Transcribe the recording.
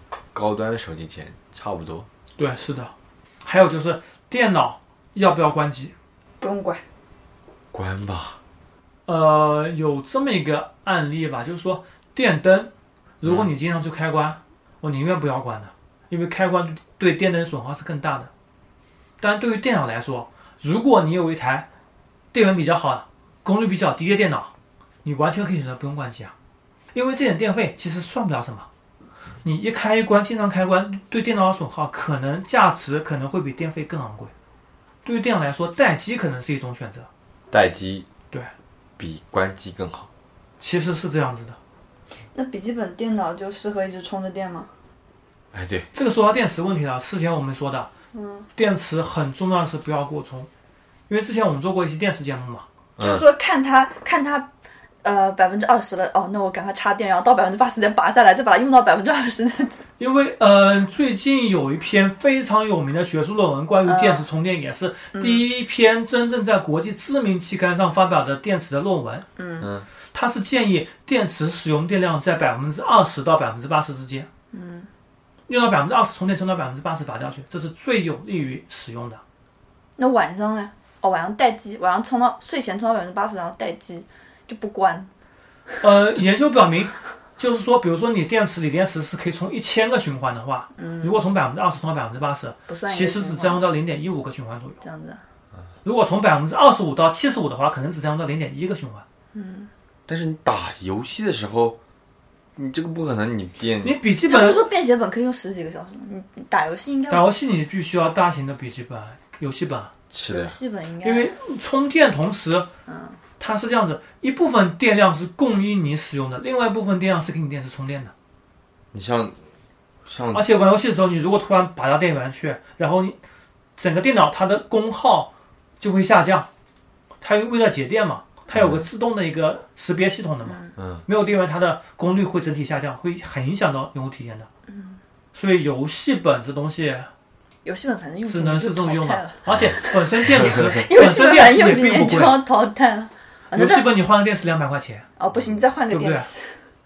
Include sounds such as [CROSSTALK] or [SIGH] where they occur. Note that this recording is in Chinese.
高端手机钱差不多。对，是的。还有就是电脑要不要关机？不用管。关吧，呃，有这么一个案例吧，就是说电灯，如果你经常去开关，我宁愿不要关的，因为开关对电灯损耗是更大的。但对于电脑来说，如果你有一台电源比较好、功率比较低的电脑，你完全可以选择不用关机啊，因为这点电费其实算不了什么。你一开一关，经常开关，对电脑的损耗可能价值可能会比电费更昂贵。对于电脑来说，待机可能是一种选择。待机对，比关机更好。其实是这样子的。那笔记本电脑就适合一直充着电吗？哎，对，这个说到电池问题了，之前我们说的，嗯，电池很重要的是不要过充，因为之前我们做过一期电池节目嘛，就是说看它看它，呃，百分之二十了，哦，那我赶快插电，然后到百分之八十再拔下来，再把它用到百分之二十。 [LAUGHS] 因为嗯、呃最近有一篇非常有名的学术论文关于电池充电，也是第一篇真正在国际知名期刊上发表的电池的论文，嗯嗯，它是建议电池使用电量在百分之二十到百分之八十之间，嗯，用到百分之二十充电，充到百分之八十拔掉去，这是最有利于使用的。那晚上呢？哦，晚上待机，晚上充到睡前充到百分之八十，然后待机就不关。呃，研究表明，就是说，比如说你电池锂电池是可以充一千个循环的话，如果从百分之二十充到百分之八十，嗯不算一其个实只循环占用到零点一五个循环左右。这样子，如果从百分之二十五到七十五的话，可能只占用到零点一个循环。但是你打游戏的时候，你这个不可能，你电你笔记他不是本说便携本可以用十几个小时吗？你你打游戏应该打游戏你必须要大型的笔记本、游戏本，是游的，戏本应该嗯因为充电同时，它是这样子，一部分电量是供应你使用的，另外一部分电量是给你电池充电的。你像像而且玩游戏的时候，你如果突然拔掉电源去，然后你整个电脑它的功耗就会下降，它为了节电嘛，它嗯有个自动的一个识别系统的嘛，嗯，没有电源它的功率会整体下降，会很影响到用户体验的。嗯所以游戏本这东西游戏本反正用只几能年是就这种用淘汰的了。，而且本身电池 [LAUGHS] 游本戏身哦本电池也反正用几并年不就贵，要淘汰了。啊那游再戏本你换个电池两百块钱，哦，不行，你再换个对不啊电对池。